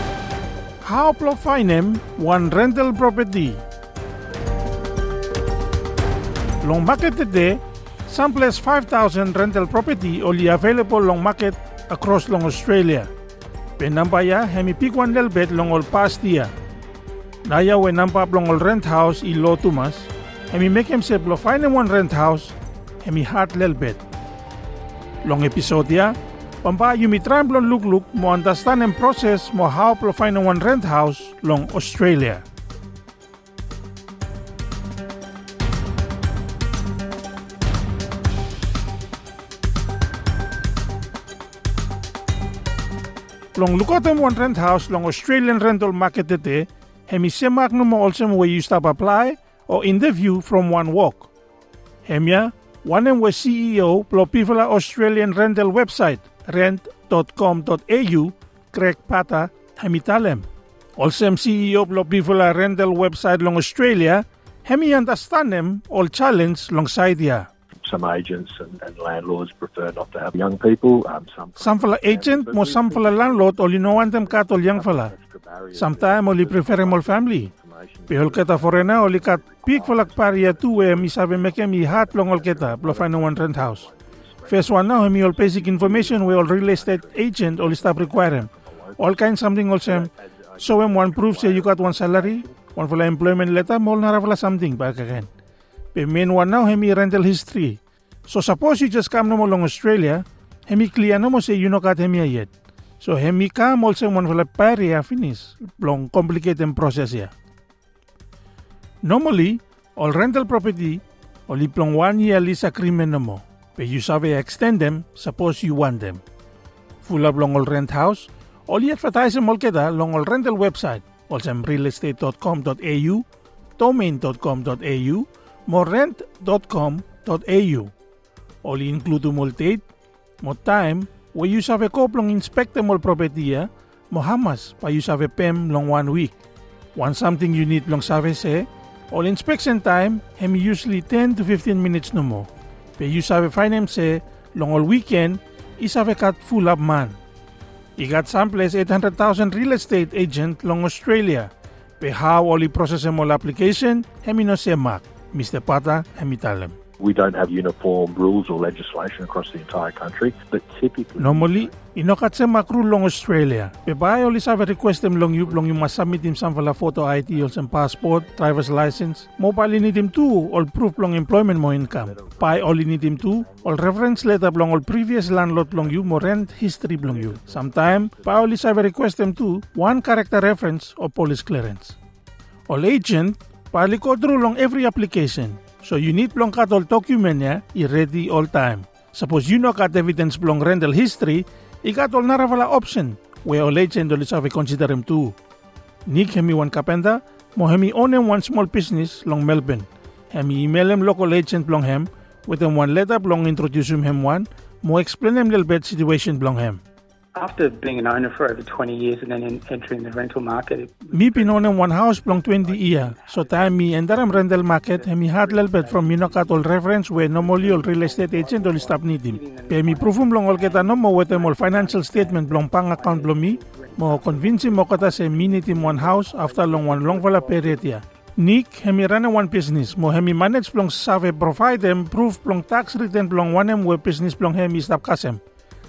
How to find one rental property. Long market today, some place 5,000 rental property only available long market across long Australia. Penampaya hemi pick one little bit long all past year. Naya we long all rent house i lo tumas. Hemi make himself lo find one rent house. Hemi hard little bit. Long episode ya. Pampa you mi look look mo understand and process mo how to find one rent house long Australia. Long lukotem one rent house long Australian rental market tete, hemi semak no mo also where you stop apply or interview from one walk. Hemia, one and was CEO plo people Australian rental website rent.com.au Greg Bader hemi talem. Also am CEO plo people rental website long Australia, hemi understand them all challenge long ya. some agents and, and landlords prefer not to have young people. Um, some Some fala agent mo some fala landlord o linoan them kat ol yang fala. Sometime only prefer mo family. Pihol keta forena oli kat pik falak paria tu e mi sabe meke mi hat long ol keta plo find one rent house. First one now mi all basic information we all real estate agent all stop require. All kind something also so when one proof say you got one salary, one fala employment letter, mo nara something back again. Pe main one now hemi rental history. So suppose you just come no mo long Australia, hemi clear no mo say you no kat hemi yet. So hemi come also one fala paria finish long complicated process ya. Normally, all rental property only plong one year lease agreement no mo. But you sabe extend them, suppose you want them. Full of long all rent house, you advertise all kita long all rental website, also realestate.com.au, domain.com.au, morrent.com.au. All include multate, mo time, where you ko plong inspect all property mo hamas pa you sabe pem long one week. Want something you need long sabe se, all inspection time, hem usually 10 to 15 minutes no mo. Pe you sabe long all weekend, isabe kat full up man. I got someplace 800,000 real estate agent long Australia. Pe how all process all application, hemi no se mak. Mr. Bader, hemi talem. We don't have uniform rules or legislation across the entire country, but typically Normally, inokat sa makru long Australia. Pe ba oli sa request them long you long you must submit him some photo ID or some passport, driver's license. Mobile need him too, all proof long employment mo income. Pa only need him too, all reference letter long all previous landlord long you mo rent history long you. Sometime, pa oli sa request them too, one character reference or police clearance. All agent, palikod long every application. So you need plong kat all document i-ready all time. Suppose you know kat evidence plong rental history, ikat all naravala option, where all agent all isabi consider him too. Nick hemi one kapenda, mo hemi own him one small business long Melbourne. Hemi email him local agent plong hem, with him one letter plong introduce him him one, mo explain him little bit situation plong hem. After being an owner for over 20 years and then entering the rental market, Mi pinonem one house plong 20 year. So time mi endaram rental market he mi had little bit from minokat all reference where normally all real estate agent all stop need him. Pe mi prufum long all kita no mo wetem all financial statement blong pang account blong mi mo convince mo kata se minute him one house after long one long vala period ya. Nick, hemi run one business. Mo hemi manage plong save provide them proof plong tax return plong one em we business plong hemi stop kasem.